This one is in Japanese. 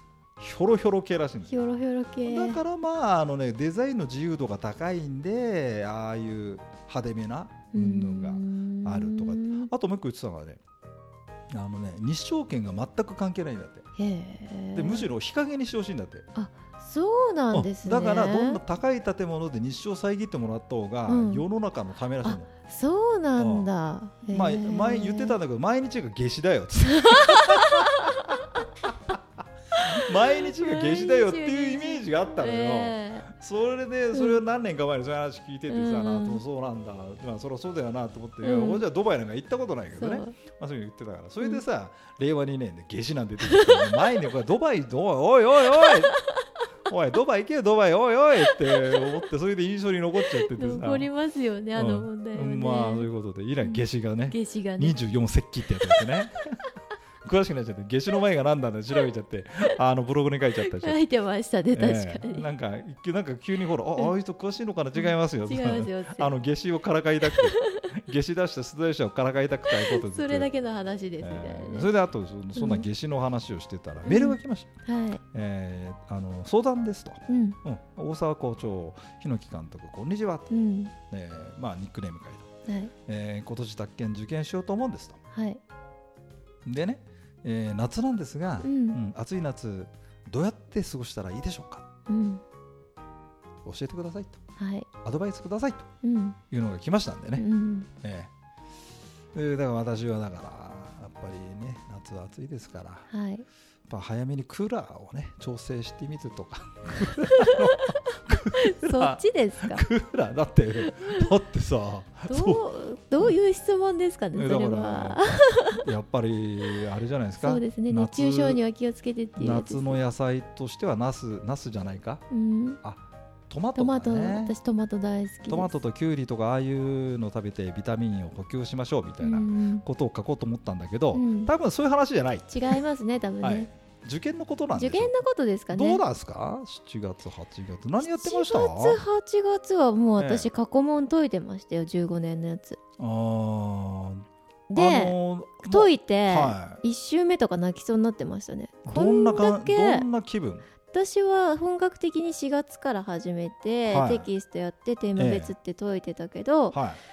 ひょろひょろ系らしいんですひよょろひょろ系。だからまああのねデザインの自由度が高いんでああいう派手めなのががあるとかうんあともう一個言ってたのがねあのね日照権が全く関係ないんだってへえ。でむしろ日陰にしてほしいんだってそうなんですうんね。だからどんな高い建物で日照を遮ってもらった方がうん世の中のためらしいの、そうなんだ。まあ、へえ前言ってたんだけど毎日が夏至だよ っつって毎日が夏至だよっていうイメージがあったのよ、えそれでそれを何年か前にそういう話聞いててさ、うんなあとそうなんだ、まあ、そりゃそうだよなと思って、うん俺じゃドバイなんか行ったことないけえどそねうまあ、そういうの言ってたからそれでさ、令和2年で夏至なんて言ってたけど前にこれドバイどおいおいおいおいドバイ行けよドバイおいおいって思ってそれで印象に残っちゃっててさ残りますよねあの問題はうんまあそういね。うことで以来夏至がね夏至がね。 24節気ってやつですね 詳しくなっちゃって夏至の前が何なんだって調べちゃってあのブログに書いちゃったりして書いてましたね確かええに。なんか なんか急にほらあああいう人詳しいのかな違いますよ違いますよ。あの夏至をからかいだく夏至出して出題者をからかいたくないことそれだけけの話ですみたいなえーねそれであとそそんな夏至の話をしてたら、メールが来ました、はいえーあの相談ですと、うんうん、大沢校長檜監督こんにちは、うんえーまあ、ニックネーム書いた、はいえー今年宅建受験しようと思うんですとはいでね、えー夏なんですが、ううんん、暑い夏どうやって過ごしたらいいでしょうかうん教えてくださいとはいアドバイスくださいとうんいうのが来ましたんでうね、んええでだから私はだからやっぱりね夏は暑いですからやっはいぱ早めにクーラーをね調整してみるとかそっちです かクーラーだってだってさどうどういう質問ですかえねだそかれらはやっぱりあれじゃないですかそうですね熱中夏症には気をつけてっていうやつです夏の野菜としてはナスナスじゃないかうんトマトトだマトね私トマト大好きですトマトとキュウリとかああいうの食べてビタミンを補給しましょうみたいなうんことを書こうと思ったんだけど、うん多分そういう話じゃない違いますね多分はいね受験のことなんで受しょ験のことですかねどうなんですか7月8月何やってました7月8月はもう私ええ過去問解いてましたよ15年のやつあーで、あのー解いて、は一1周目とか泣きそうになってましたねいこどんんなだかけどんな気分私は本格的に4月から始めて、はいテキストやってテーマ別って解いてたけど、は